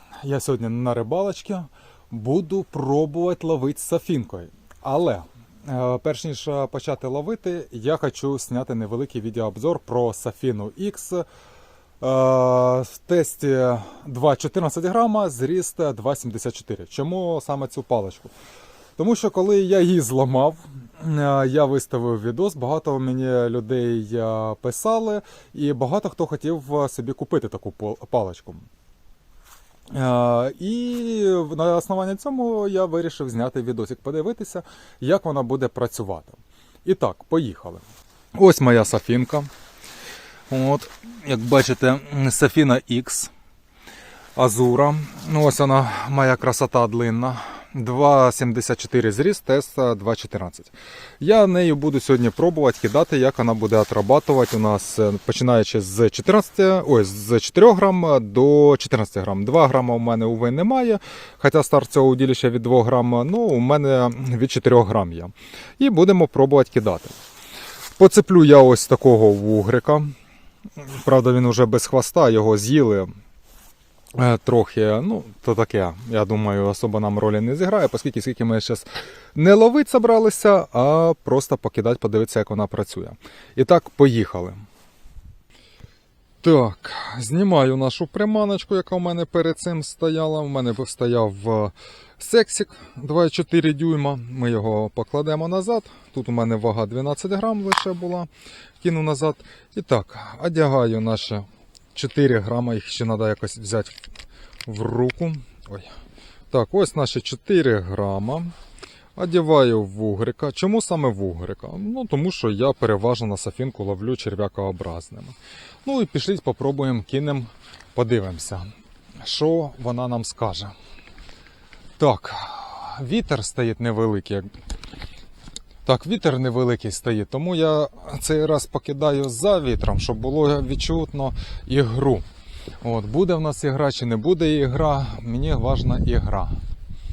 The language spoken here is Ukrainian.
Я сьогодні на рибалочці буду пробувати ловити сафінкою. Але е, перш ніж е, почати ловити, я хочу зняти невеликий відеообзор про Сафіну X. Е, В тесті 2,14 грама, зріст 2,74. Чому саме цю паличку? Тому що коли я її зламав, я виставив відос, багато мені людей е, писали, і багато хто хотів е, собі купити таку паличку. Е, І на основанні цьому я вирішив зняти відосик, подивитися, як вона буде працювати. І так, поїхали. Ось моя сафінка. От, як бачите, Сафіна X. Азура. Ну, ось вона, моя красота длинна. 2,74 зріст, тест 2,14. Я нею буду сьогодні пробувати кидати, як вона буде отрабатувати у нас, е, починаючи з 14, ой, з 4 грам до 14 грам. 2 грама у мене уви немає, хоча старт цього уділища від 2 грам, ну, у мене від 4 грам є. І будемо пробувати кидати. Поцеплю я ось такого вугрика. Правда, він вже без хвоста, його з'їли. Е, Трохи, ну, то таке, я думаю, особо нам ролі не зіграє, оскільки скільки ми зараз не ловити собралися, а просто покидати, подивитися, як вона працює. І так, поїхали. Так, знімаю нашу приманочку, яка у мене перед цим стояла. У мене стояв е, сексік 2,4 дюйма. Ми його покладемо назад. Тут у мене вага 12 грам лише була. Кину назад. І так, одягаю наші 4 грама, їх ще треба якось взяти в руку. Ой. Так, ось наші 4 грама. Одягаю вугрика. Чому саме вугрика? Ну, тому що я переважно на сафінку ловлю черв'якообразними. Ну і пішліть, попробуємо, кинемо, подивимося, що вона нам скаже. Так, вітер стоїть невеликий. Так, вітер невеликий стоїть, тому я цей раз покидаю за вітром, щоб було відчутно ігру. От, буде в нас ігра чи не буде ігра, мені важна ігра.